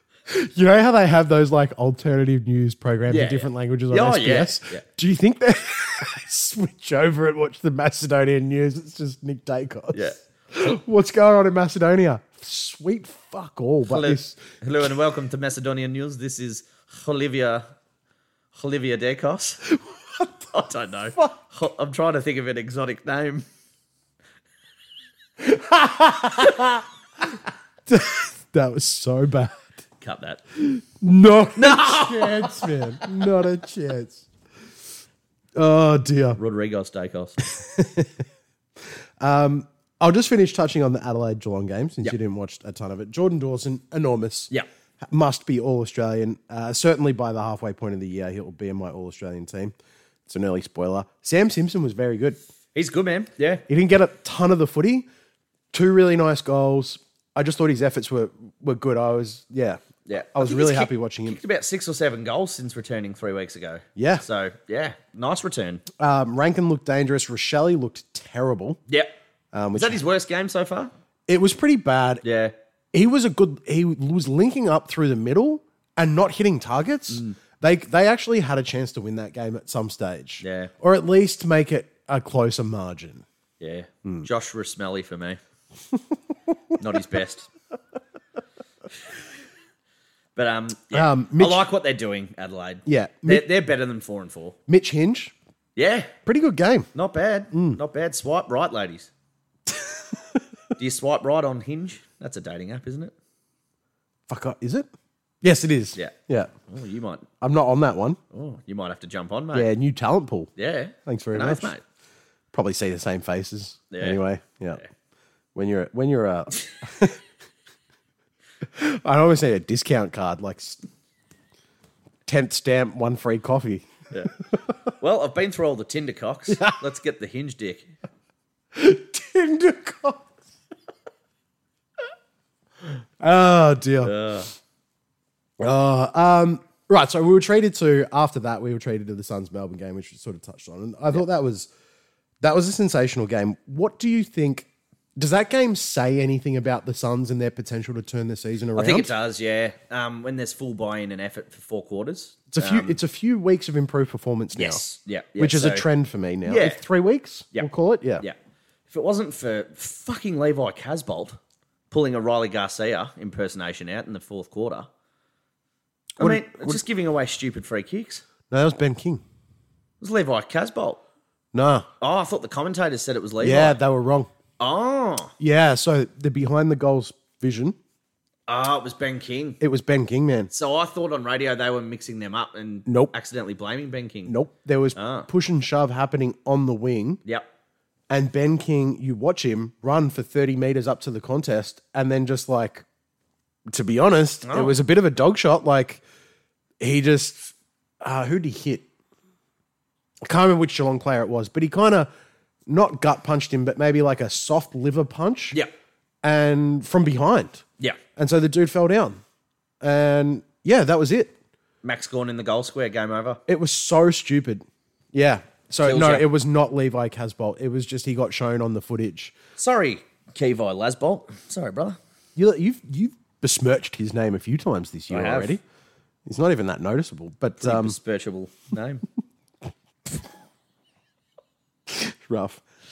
you know how they have those like alternative news programs Yeah, in different yeah. languages on Oh, yeah, SBS? yeah. Do you think they switch over and watch the Macedonian news? It's just Nick Dacos. Yeah. What's going on in Macedonia? Sweet fuck all. But hello, this, hello and welcome to Macedonian News. This is Olivia, Olivia Dacos. I don't know. Ho- I'm trying to think of an exotic name. that was so bad. Cut that. Not a chance, man. Not a chance. Oh dear. Rodriguez Dacos. I'll just finish touching on the Adelaide Geelong game since Yep. you didn't watch a ton of it. Jordan Dawson, enormous. Yep. Must be all Australian. Uh, certainly by the halfway point of the year, he'll be in my all Australian team. It's an early spoiler. Sam Simpson was very good. He's good, man. Yeah. He didn't get a ton of the footy. Two really nice goals. I just thought his efforts were were good. I was yeah. Yeah. I was think really he's happy kicked- watching him. Kicked about six or seven goals since returning three weeks ago. Yeah. So yeah, nice return. Um, Rankin looked dangerous. Rochelle looked terrible. Yep. Um, Is which that his worst game so far? it was pretty bad. Yeah. he was a good he was linking up through the middle and not hitting targets Mm. they they actually had a chance to win that game at some stage Yeah. or at least make it a closer margin Yeah. Hmm. Josh Smelly for me. Not his best. But um, yeah. Um, Mitch- I like what they're doing, Adelaide. Yeah. They're, they're better than four and four. mitch hinge Yeah. pretty good game Not bad. Hmm. Not bad. Swipe right, ladies. Do you swipe right on Hinge? That's a dating app, isn't it? fuck I- is it yes it is Yeah. yeah Oh, you might. i'm not on that one Oh, you might have to jump on, mate. yeah new talent pool Yeah. Thanks very An oath, much. probably see the same faces Yeah. anyway yeah. Yeah. when you're when you're uh, a i always need a discount card like 10th stamp one free coffee Well, I've been through all the Tinder cocks. Let's get the hinge dick. Tindercox. oh dear. Oh, um, right. So we were treated to after that. We were treated to the Suns Melbourne game, which we sort of touched on, and I thought that was that was a sensational game. What do you think? Does that game say anything about the Suns and their potential to turn the season around? I think it does, yeah. Um, when there's full buy-in and effort for four quarters. It's a few. it's a few weeks of improved performance now. Um, Yes. Yeah, yeah, which is a so- trend for me now. Yeah. If three weeks. Yeah. We'll call it. Yeah. Yeah. If it wasn't for fucking Levi Casbolt pulling a Riley Garcia impersonation out in the fourth quarter, I mean, it's just giving away stupid free kicks. It No, that was Ben King. was Levi Casbolt. No. Oh, I thought the commentators said it was Levi. Yeah, they were wrong. Oh. Yeah, so the behind the goals vision, Oh, it was Ben King. it was Ben King, man. So I thought on radio they were mixing them up and Nope. accidentally blaming Ben King. Nope, there was push and shove happening on the wing, Yep. and Ben King, you watch him run for 30 meters up to the contest, and then just like, to be honest, it was a bit of a dog shot. Like, he just, uh, who'd he hit? I can't remember which Geelong player it was, but he kind of not gut punched him, but maybe like a soft liver punch. Yep. And from behind. Yep. And so the dude fell down. And yeah, that was it. Max Gorn in the goal square, game over. It was so stupid. Yeah. So Kills no, ya. it was not Levi Casbolt. It was just he got shown on the footage. Sorry, Kevi Lasbolt. Sorry, brother. You, you've you've besmirched his name a few times this year I have. already. He's not even that noticeable. But um, Spiritual name. rough.